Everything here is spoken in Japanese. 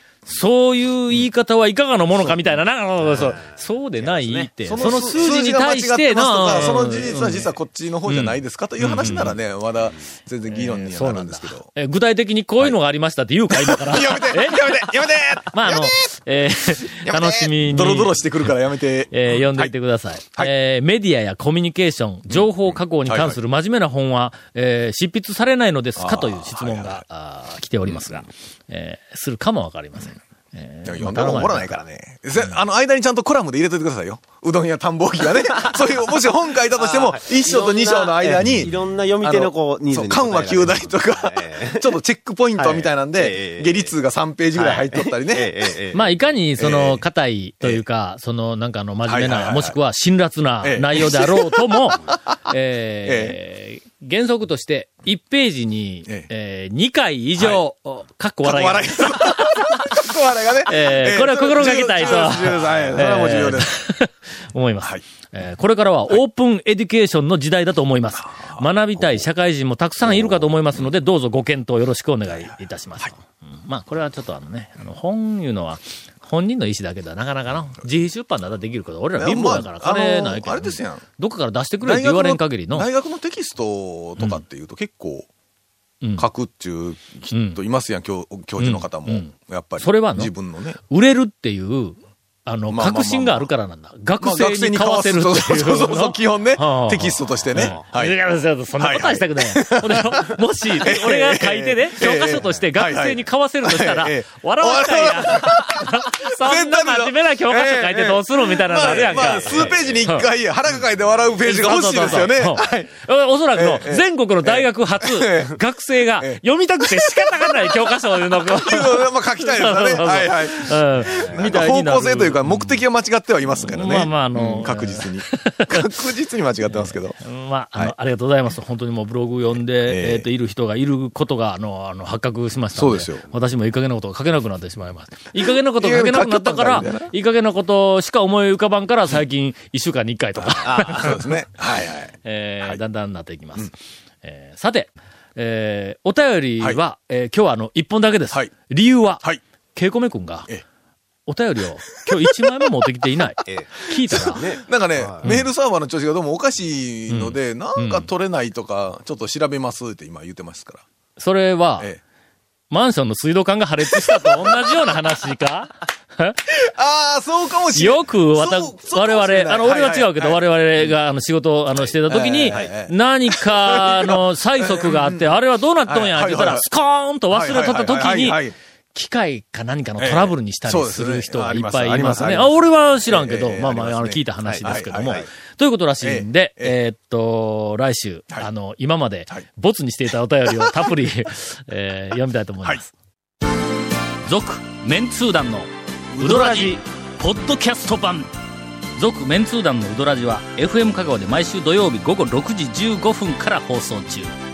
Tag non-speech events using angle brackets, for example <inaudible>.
そういう言い方はいかがのものかみたいな、なんか、そうそうでないって、その数字に対してなな、その事実は実はこっちの方じゃないですかという話ならね、まだ全然議論にはなるんですけど。えー具体的にこういうのがありましたって言うか、今から。 <laughs> やめてやめてやめてまあ、あの、えーやめて楽しみに。ドロドロしてくるからやめて。えー読んでいてください。はいえーメディアやコミュニケーション、情報加工に関する真面目な本は、えー執筆されないのですかという質問が、あー来ておりますが、えーするかもわかりません。えーでも読んだらおもろないからね。せあの、間にちゃんとコラムで入れといてくださいよ。うどんや田んぼ機がね。 <laughs> そういう、もし本書いたとしても、一章と二章の間に、いろんな読み手のこうあニーズそう、に応えられ緩る和9大 <laughs> とか、 <laughs> ちょっとチェックポイントみたいなんはいでえ、え下痢通が3ページぐらい入っとったりね。ええええまあ、いかに、そえの、え硬いというか、その、なんかあの、真面目はいはいはいはな、いもしくは辛辣なええ内容であろうとも、 <laughs> えー原則として、1ページに、ええー2回以上、かっこ笑いが。かっこ笑い。かっこ笑いがね。ええこれは心がけたいと重要です重要ですはいそれはもう重要です。 <laughs> 思います。はいえーこれからはオープンエデュケーションの時代だと思います。学びたい社会人もたくさんいるかと思いますので、どうぞご検討よろしくお願いいたします。うんまあ、これはちょっとあのね、あの本いうのは、本人の意思だけではなかなかの、自費出版だったらできるけど、俺ら貧乏だからいやまあ金ないけど、あのあれですやんどっかから出してくれって言われん限りの、大学のテキストとかっていうと結構、うん書くっちゅう、きっといますやん、教教授の方うもん。やっぱり。それはの自分のね。売れるっていう、あの、まあまあまあまあ確信があるからなんだ。まあ学生に買わせるっていうの。そうそうそうそう、基本ね <laughs> はあ。テキストとしてね。は。はいい。だからそんなことはしたくない。俺もし、俺が書いてね、教科書として学生に買わせるとしたらはいはい、笑わしたいやん。 <laughs> そんな真面目な教科書書いてどうするみたいなのあるやんまあまかあ、。数ページに一回腹抱えて笑うページが欲しいですよね。そうそうはそうい。そうおそらくのええ全国の大学初、学生が読みたくて仕方がない教科書の、うんっていうのをまあ書きたいで <laughs> すよね。はいはい。みたいになる方向性というか目的は間違ってはいますからね。まあまああのうん確 <laughs> 実に。確実に間違ってますけど。まあ、あの、ありがとうございます。本当にもうブログ読んで、えええっ、と、いる人がいることが、あの、あの、発覚しましたので。そうですよ私もいい加減なことが書けなくなってしまいます。いい加減なことが書けなくなったかいい加減書けたんらかい、いい加減なことしか思い浮かばんから、最近、一週間に一回とか、そうですね。はいはい。えーはいだんだんなっていきます。えーさて、えーお便りは、えー今日はあの、一本だけです。はい理由は、はい。ケイコメ君がええ、お便りを今日一枚も持ってきてい <laughs> ない。聞いたら、なんかね、メールサーバーの調子がどうもおかしいので、なんか取れないとか、ちょっと調べますって今言ってますかそれはら。、ええマンションの水道管が破裂したと同じような話 <laughs> かああ、そうかもしれない。よくわたそうそうかもし我れな々、いあの、俺は違うけど、はいはい我々があの仕事をあのしてた時にはいはいはい、何かの催促があって、あれはどうなっとんやって言ったはら、いスコーンと忘れとった時はいはいはいはいには、い機械か何かのトラブルにしたええりそうですすねる人があいっりますぱいいますね。ありあ、ます俺は知らんけどえええ、えまあまあ、ありあますの、ね聞いた話ですけどもはいはいはい。ということらしいんで、えええーっと、来週、はいあの、今まではい、ボツにしていたお便りをたっぷ <laughs> り、えー読みたいと思います。続、メンツー団の、ウドラジ、ポッドキャスト版。続メンツー団のウドラジは FM 香川で毎週土曜日午後6時15分から放送中